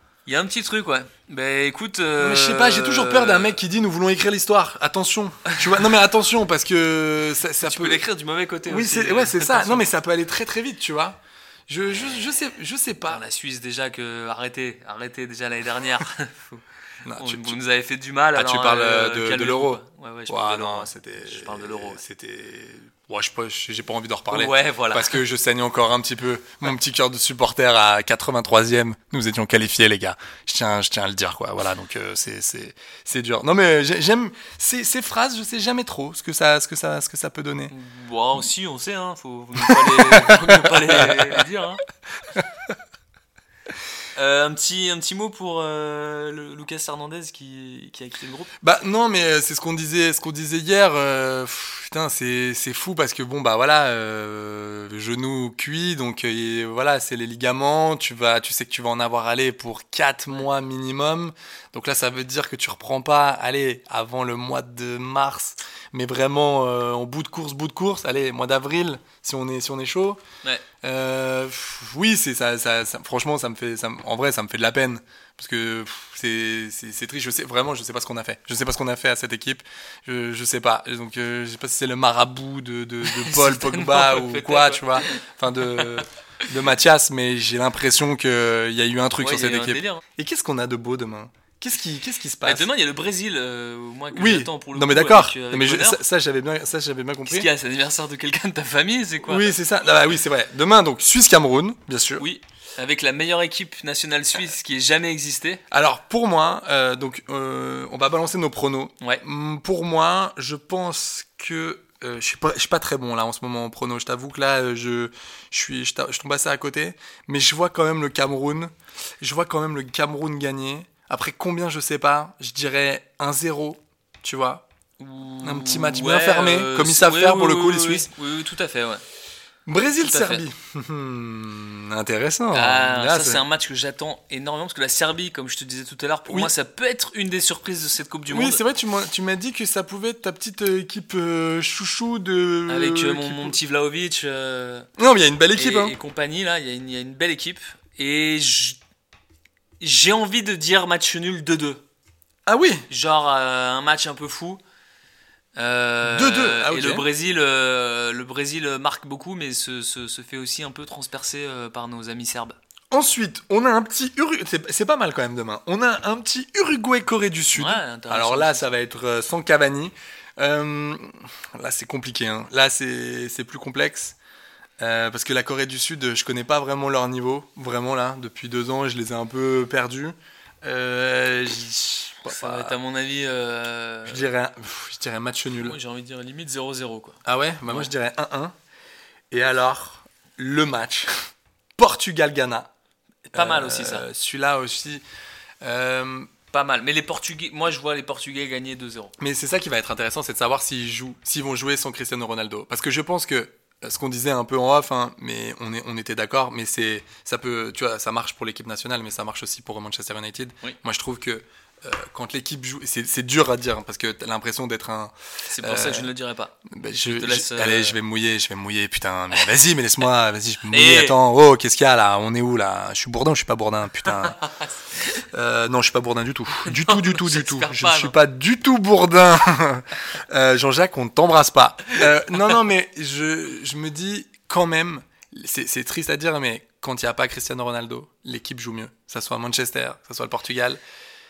Il y a un petit truc, ouais. Bah écoute. euh, Mais je sais pas, j'ai toujours peur d'un mec qui dit nous voulons écrire l'histoire. Attention, tu vois. Non mais attention parce que ça, ça Tu peux l'écrire du mauvais côté Oui, aussi. c'est ouais, c'est ça. Attention. Non mais ça peut aller très très vite, tu vois. Je, je, je sais je sais Putain, pas. La Suisse, déjà, que. Arrêtez, arrêtez déjà l'année dernière. Faut- Non, On- tu- vous tu- nous avez fait du mal. Ah, alors, tu parles euh, euh, de- de, calmez-vous, l'euro. quoi. Ouais, ouais, je Ouah, parle de l'euro. non, c'était. Je parle de l'euro. C'était. Ouais, je sais pas, j'ai pas envie d'en reparler. Ouais, voilà. Parce que je saigne encore un petit peu. Mon petit cœur de supporter à 83e, nous étions qualifiés, les gars. Je tiens, je tiens à le dire, quoi. Voilà, donc euh, c'est, c'est, c'est dur. Non, mais j'ai- j'aime ces, ces phrases. Je sais jamais trop ce que ça, ce que ça, ce que ça peut donner. Bon, si, on sait, hein. Faut, faut mieux pas les, faut mieux pas les- les dire, hein. Euh, un, petit, un petit mot pour euh, le- Lucas Hernandez qui, qui a quitté le groupe. Bah non, mais euh, c'est ce qu'on disait, ce qu'on disait hier. euh, pff, putain, c'est c'est fou parce que bon bah voilà, euh, genou cuit, donc euh, et voilà, c'est les ligaments. Tu vas, tu sais que tu vas en avoir allé pour 4 mois minimum. Donc là, ça veut dire que tu reprends pas, allez, avant le mois de mars, mais vraiment euh, en bout de course, bout de course. Allez, mois d'avril, si on est si on est chaud. Ouais. Euh, pff, oui, c'est ça, ça, ça- Franchement, ça me fait, ça me- en vrai, ça me fait de la peine parce que pff, c'est- c'est c'est triste. Je sais vraiment, je sais pas ce qu'on a fait. Je sais pas ce qu'on a fait à cette équipe. Je, je sais pas. Donc, euh, je sais pas si c'est le marabout de, de, de Paul Pogba Certainement, ou peut-être, quoi, ouais. tu vois. Enfin, de de Mathias, mais j'ai l'impression que il y a eu un truc Ouais, sur il y a cette eu un équipe. délire, hein. Et qu'est-ce qu'on a de beau demain Qu'est-ce qui, qu'est-ce qui se Bah, passe demain, il y a le Brésil, euh, au moins que Oui. j'attends pour le non mais coup, d'accord. avec, euh, Non, avec mais je- bonheur. ça, ça, j'avais bien, ça j'avais bien Qu'est-ce compris. qu'il y a C'est l'anniversaire de quelqu'un de ta famille, c'est quoi Oui, c'est ça. Ah, bah oui, c'est vrai. Demain, donc Suisse Cameroun, bien sûr. Oui, avec la meilleure équipe nationale suisse qui ait jamais existé. Alors pour moi, euh, donc euh, on va balancer nos pronos. Ouais. Hum, Pour moi, je pense que euh, je suis pas, je suis pas très bon là en ce moment en pronos. Je t'avoue que là, euh, je, je suis, je, t'a- je tombe assez à côté. Mais je vois quand même le Cameroun. Je vois quand même le Cameroun gagner. Après combien, je sais pas. Je dirais 1-0. Tu vois. Un petit match bien Ouais, fermé, euh, comme ils savent ouais, faire ouais, pour le ouais, coup les ouais, Suisses. Oui, oui, tout à fait, ouais. Tout à fait. Brésil-Serbie. Hum, Intéressant. Ah, Là, ça c'est- c'est un match que j'attends énormément parce que la Serbie, comme je te disais tout à l'heure, pour Oui. moi ça peut être une des surprises de cette Coupe du Oui, Monde. c'est vrai, tu m'as tu m'as dit que ça pouvait être ta petite euh, équipe euh, chouchou de. Avec euh, mon, qui- mon petit Vlaovic euh, Non, mais il y a une belle équipe. et, hein. et compagnie, là, il y, a une- il y a une belle équipe. Et je- j'ai envie de dire match nul 2-2. Ah oui Genre euh, un match un peu fou. Euh, 2-2, ah, Et ok. le Brésil, euh, le Brésil marque beaucoup, mais se, se- se fait aussi un peu transpercer euh, par nos amis serbes. Ensuite, on a un petit. Uru- C'est c'est pas mal quand même demain. On a un petit Uruguay-Corée du Sud. Ouais, intéressant. Alors là, ça va être euh, sans Cavani. Euh, là, c'est compliqué. hein. Là, c'est c'est plus complexe. Euh, parce que la Corée du Sud, je connais pas vraiment leur niveau. Vraiment, là, depuis deux ans, je les ai un peu perdus. Euh, j- ça va être à mon avis. euh, je dirais, un- pff, je dirais un match nul. moi, j'ai envie de dire limite 0-0 quoi. Ah ouais, bah Moi je dirais 1-1. Et alors, le match Portugal-Ghana. Pas Euh, mal aussi ça. Celui-là aussi. Euh, Pas mal. Mais les Portugais, moi je vois les Portugais gagner 2-0. mais c'est ça qui va être intéressant, c'est de savoir s'ils jouent, s'ils vont jouer sans Cristiano Ronaldo. Parce que je pense que euh, ce qu'on disait un peu en off, hein, mais on, est, on était d'accord, mais c'est ça peut, tu vois, ça marche pour l'équipe nationale, mais ça marche aussi pour Manchester United. Oui. Moi je trouve que euh, quand l'équipe joue, c'est c'est dur à dire hein, parce que t'as l'impression d'être un, C'est pour ça que je ne le dirai pas. Bah, je, te laisse, je- euh, Allez, je vais me mouiller, je vais me mouiller, putain. Mais vas-y, mais laisse-moi, vas-y, je vais me Eh. mouiller. Attends, oh, qu'est-ce qu'il y a là On est où là Je suis bourdin ou je suis pas bourdin Putain. Euh, non, je suis pas bourdin du tout. Du tout, du tout, du tout. j'espère Je pas, suis non. pas du tout bourdin. Euh, Jean-Jacques, on ne t'embrasse pas. Euh, non, non, mais je, je me dis quand même, c'est c'est triste à dire, mais quand il n'y a pas Cristiano Ronaldo, l'équipe joue mieux. Que ça soit Manchester, que ça soit le Portugal.